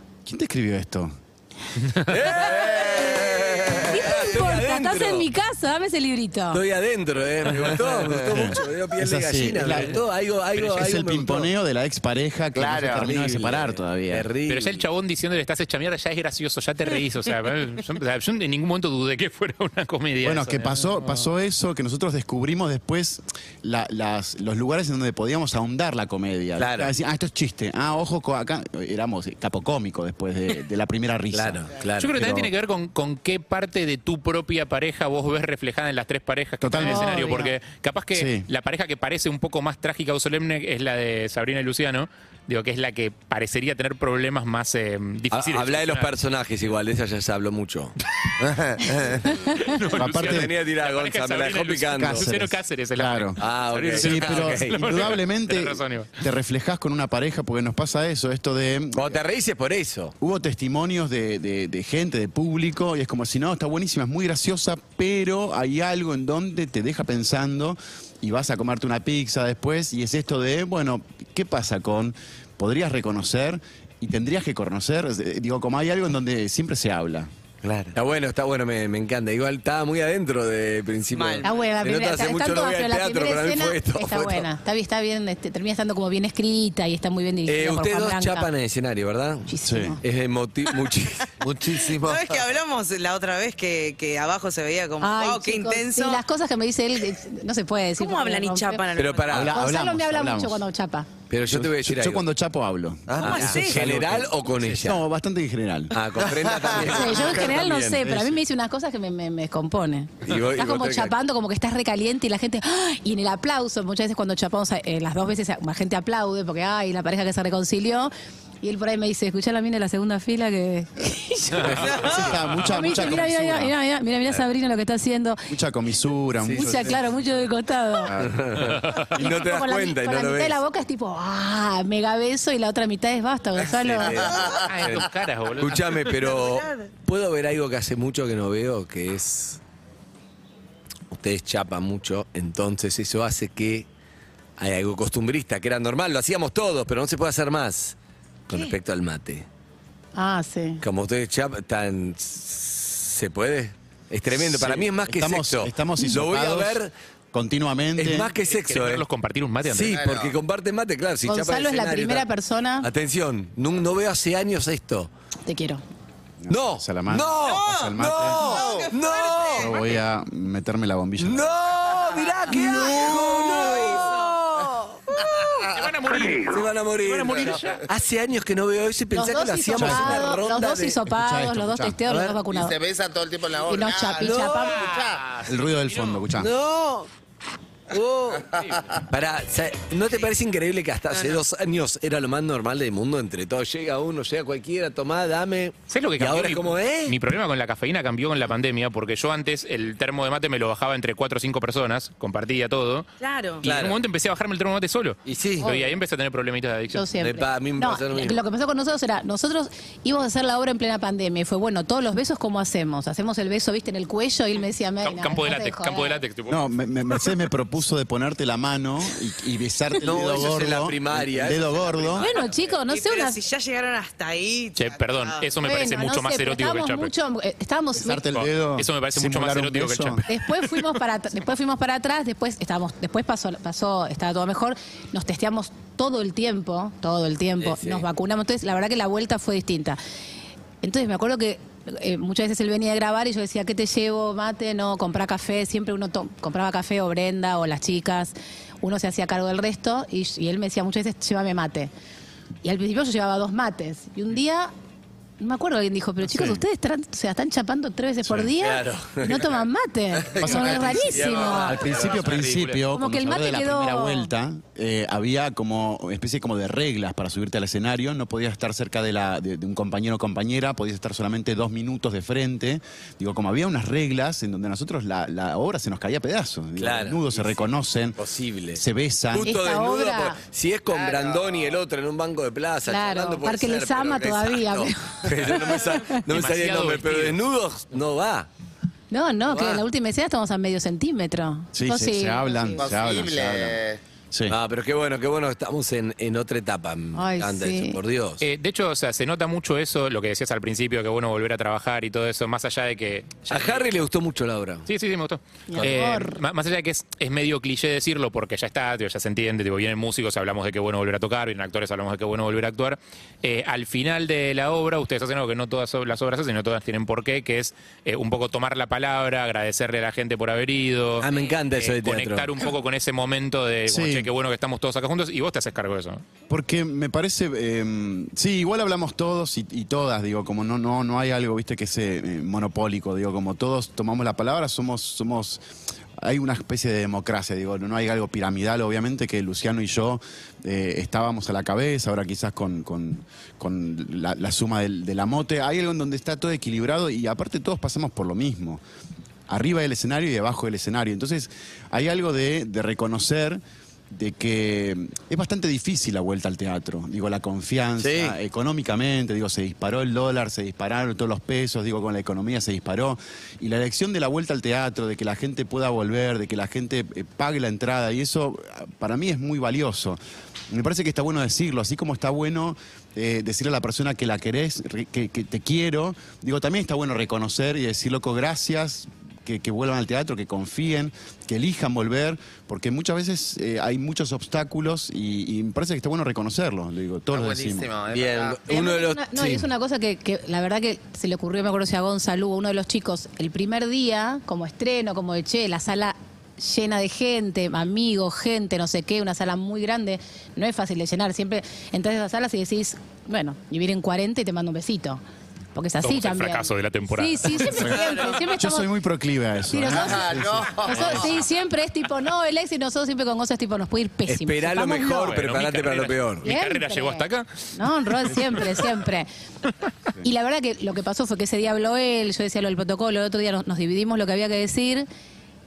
¿Quién te escribió esto? ¿Qué te importa? Estás en mi casa, dame ese librito. Estoy adentro, ¿eh? Me gustó, me gustó mucho. Me dio piel Es de así, gallina, es me la- gustó. Algo, algo, Pero ya algo es el me gustó. pimponeo de la expareja que Claro. no se terminó de separar todavía. Terrible. Pero ya el chabón diciéndole estás hecha mierda ya es gracioso, ya te reís. O sea, yo, o sea, yo en ningún momento dudé que fuera una comedia. Bueno, eso, que ¿no? pasó, pasó eso, que nosotros descubrimos después la- las, los lugares en donde podíamos ahondar la comedia. Claro. Decir, ah, esto es chiste. Ah, ojo, co- acá éramos capocómico después de, de la primera risa. Claro, claro. Yo creo que Pero- también tiene que ver con, con qué parte de tu propia pareja vos ves reflejada en las tres parejas que Totalmente. están en el escenario. Obvio. Porque capaz que Sí. la pareja que parece un poco más trágica o solemne es la de Sabrina y Luciano. Digo, que es la que parecería tener problemas más eh, Ha- difíciles. Habla de los personajes. personajes igual, de esa ya se habló mucho. Aparte- Yo tenía que tirar a Gonza, me la dejó picando. Lucero Cáceres es la Claro. pareja. Ah, ok. Sabrina y Sí, Luciano pero Cáceres. indudablemente Tenés razón, Ivo. te reflejás con una pareja porque nos pasa eso, esto de... Cuando te reís es por eso. Hubo testimonios de, de- de gente, de público, y es como si no, está buenísima, es muy graciosa, pero hay algo en donde te deja pensando y vas a comerte una pizza después, y es esto de, bueno, ¿qué pasa con? ¿Podrías reconocer? Y tendrías que conocer, eh, digo, como hay algo en donde siempre se habla. Claro. Está bueno, está bueno, me, me encanta. Igual estaba muy adentro de principio. Mal. Está buena, Se nota primera- hace está- mucho están no todas, voy al pero la teatro, primera pero a mí escena fue esto. está fue esto. buena, está bien, está bien, este, termina estando como bien escrita y está muy bien dirigida Eh, por ustedes Juan dos Blanca. chapan en escenario, ¿verdad? Muchísimo. Sí. Es emotivo, muchísimo. Muchísimo. ¿Sabes que hablamos la otra vez que, que abajo se veía como, Ay, Oh, wow, qué chicos, intenso? sí, las cosas que me dice él eh, no se puede decir. ¿Cómo porque hablan me y rompe. chapan a Pero los pará, Habla- Gonzalo hablamos, me habla hablamos. mucho cuando chapa. pero yo te voy a Yo, decir yo algo. cuando chapo hablo. ¿Cómo Ah, ¿En haces? general o con Ah, ella? No, bastante en general. Ah, con Brenda también. No sé, yo en general no También. sé, pero a mí me dice unas cosas que me, me, me descompone. Y vos- y estás vos como tenés que- chapando, como que estás recaliente y la gente. ¡ah! Y en el aplauso, muchas veces cuando chapamos, eh, las dos veces la gente aplaude porque, ay, la pareja que se reconcilió. Y él por ahí me dice, escuchá la mina de la segunda fila que. Y yo- Sí, está, mucha, Me dice, mucha mira, mira, mira, comisura. mira, mira, mira, mira Sabrina lo que está haciendo. Mucha comisura. mucho- Mucha, claro, mucho de costado. Y no te das Con la, cuenta y con no la lo mitad de ves. la boca es tipo, ah, mega beso y la otra mitad es basta, Gonzalo. Sí, sí. Ah, en tus caras, boludo. este Escúchame, pero puedo ver algo que hace mucho que no veo, que es ustedes chapan mucho, entonces eso hace que hay algo costumbrista, que era normal, lo hacíamos todos, pero no se puede hacer más con respecto al mate. Ah, sí. Como ustedes chapan, tan se puede. Es tremendo, para Sí, mí es más que estamos, sexo. Estamos lo voy a hisopados ver, continuamente. es más que ¿Querés sexo, eh. verlos compartir un mate antes? Sí, porque comparte mate, claro. Si chapa el Gonzalo es la escenario, primera tal. persona. Atención, no, no veo hace años esto. Te quiero. No, Pasa la no, mano, pasa no, el mate. no, Yo no, voy a meterme la bombilla. mirá qué asco, no. Se van a morir. Se van a morir. van a morir ya. Hace años que no veo eso y Los pensé que lo dos hacíamos una hisopados, los ronda dos de... Escuchá hisopados, esto, los dos escuchá. testeos, A los ver. dos Y vacunados. se besa todo el tiempo en la boca. Y nos chapi, no. chapa. El ruido del fondo, escuchá. No. Oh. Pará, o sea, ¿no te parece increíble que hasta hace dos años era lo más normal del mundo entre todos? Llega uno, llega cualquiera, tomá, dame. ¿Sabes lo que y cambió? ahora es mi, como, ¿eh? mi problema con la cafeína cambió con la pandemia, porque yo antes el termo de mate me lo bajaba entre cuatro o cinco personas, compartía todo. Claro. Y en un momento empecé a bajarme el termo de mate solo. Y sí. Y ahí empecé a tener problemitas de adicción. Yo siempre. Me pa- a mí me No, pasa lo mismo. lo que pasó con nosotros era, nosotros íbamos a hacer la obra en plena pandemia y fue, bueno, todos los besos, ¿cómo hacemos? Hacemos el beso, viste, en el cuello y él me decía, "May, Cam- no, eh. campo de dejate látex, joder". campo de látex. tipo, No, me- me- Mercedes me propuso de ponerte la mano y, y besarte el No, dedo eso gordo. es en la primaria, El dedo eso es en la gordo. Bueno, chicos, no Y sé, pero una... si ya llegaron hasta ahí. Che, ya perdón, está. eso me parece Bueno, mucho no más sé, pero erótico que el chape. estábamos mucho- eh, estábamos- Besarte el dedo. Eso me parece mucho simular más un erótico que el beso. chape. Después fuimos para atr- después fuimos para atrás, después estábamos, después pasó, pasó, estaba todo mejor, nos testeamos todo el tiempo, todo el tiempo, Sí, sí. nos vacunamos, entonces la verdad que la vuelta fue distinta. Entonces me acuerdo que eh, muchas veces él venía a grabar y yo decía, ¿qué te llevo? Mate, no, comprá café, siempre uno to- compraba café o Brenda o las chicas, uno se hacía cargo del resto y, y él me decía muchas veces, llévame mate. Y al principio yo llevaba dos mates y un día... No me acuerdo, alguien dijo, pero chicos, ustedes están, o sea, están chapando tres veces por día, claro. y no toman mate. Pasa Como que es al rarísimo. Al principio, Es ridículo. principio, Como cuando que el se habló mate de la quedó- primera vuelta, eh, había como una especie como de reglas para subirte al escenario. No podías estar cerca de, la, de, de un compañero o compañera, podías estar solamente dos minutos de frente. Digo, como había unas reglas en donde a nosotros la, la obra se nos caía a pedazos. Digo, Claro. Desnudos se Y sí, reconocen, Posible. se besan. Justo Esta desnudo, obra- por- si es con Brandoni y el otro en un banco de plaza, Claro, charlando puede Parque ser, les ama pero exacto. todavía, Pero no me, sa- no me salía el Demasiado nombre, pero vestido. desnudos no va. No, no, que Ah. en la última escena estamos a medio centímetro. Sí, No, se, se hablan, se hablan, se hablan. Imposible. Sí. Ah, pero qué bueno, qué bueno, estamos en, en otra etapa. mm, Ay, antes, sí. por Dios. Eh, de hecho, o sea, se nota mucho eso, lo que decías al principio, que bueno volver a trabajar y todo eso, más allá de que. a Harry le gustó mucho la obra. Sí, sí, sí, me gustó. Eh, Mi amor. ma- más allá de que es, es medio cliché decirlo, porque ya está, digo, ya se entiende, digo, vienen músicos, hablamos de qué bueno volver a tocar, vienen actores, hablamos de qué bueno volver a actuar. Eh, al final de la obra, ustedes hacen algo que no todas ob- las obras hacen, no todas tienen por qué, que es eh, un poco tomar la palabra, agradecerle a la gente por haber ido. eh, Ah, me encanta eso de teatro. Conectar un poco con ese momento de, como, Sí. che, qué bueno que estamos todos acá juntos, y vos te haces cargo de eso. Porque me parece, eh, sí, igual hablamos todos y, y todas, digo, como no, no, no hay algo, viste, que sea monopólico, digo, como todos tomamos la palabra, somos, somos, hay una especie de democracia, digo, no hay algo piramidal, obviamente, que Luciano y yo eh, estábamos a la cabeza, ahora quizás con, con- con la, la suma del, de la mote, hay algo en donde está todo equilibrado y aparte todos pasamos por lo mismo arriba del escenario y debajo del escenario. Entonces, hay algo de, de reconocer de que es bastante difícil la vuelta al teatro. Digo, la confianza Sí. económicamente, digo, se disparó el dólar, se dispararon todos los pesos, digo, con la economía se disparó. Y la elección de la vuelta al teatro, de que la gente pueda volver, de que la gente eh, pague la entrada, y eso ah, para mí es muy valioso. Me parece que está bueno decirlo, así como está bueno eh, decirle a la persona que la querés, re- que, que te quiero, digo, también está bueno reconocer y decir, loco, gracias, que, que vuelvan al teatro, que confíen, que elijan volver, porque muchas veces eh, hay muchos obstáculos y, y me parece que está bueno reconocerlo. Le digo, todos Está lo decimos. buenísimo, es Bien, verdad. Y uno además de es los. una- no, sí. y es una cosa que, que la verdad que se le ocurrió, me acuerdo si a Gonzalo, uno de los chicos, el primer día, como estreno, como de che, la sala llena de gente, amigos, gente, no sé qué, una sala muy grande, no es fácil de llenar. Siempre entras a esas salas y decís, bueno, y vienen 40 y te mando un besito. Porque es así Somos el también. fracaso de la temporada. Sí, sí, siempre, siempre, siempre Yo estamos- soy muy proclive a eso. Sí, ¿eh? nosotros- Ah, no. nosotros- sí, siempre es tipo, no, el ex y nosotros siempre con cosas tipo, nos puede ir pésimo. Esperá lo Sepámoslo. mejor, Bueno, mi prepárate para lo carrera- peor. Mi carrera llegó hasta acá. No, Ron, siempre, siempre. Y la verdad que lo que pasó fue que ese día habló él, yo decía lo del protocolo, el otro día nos, nos dividimos lo que había que decir.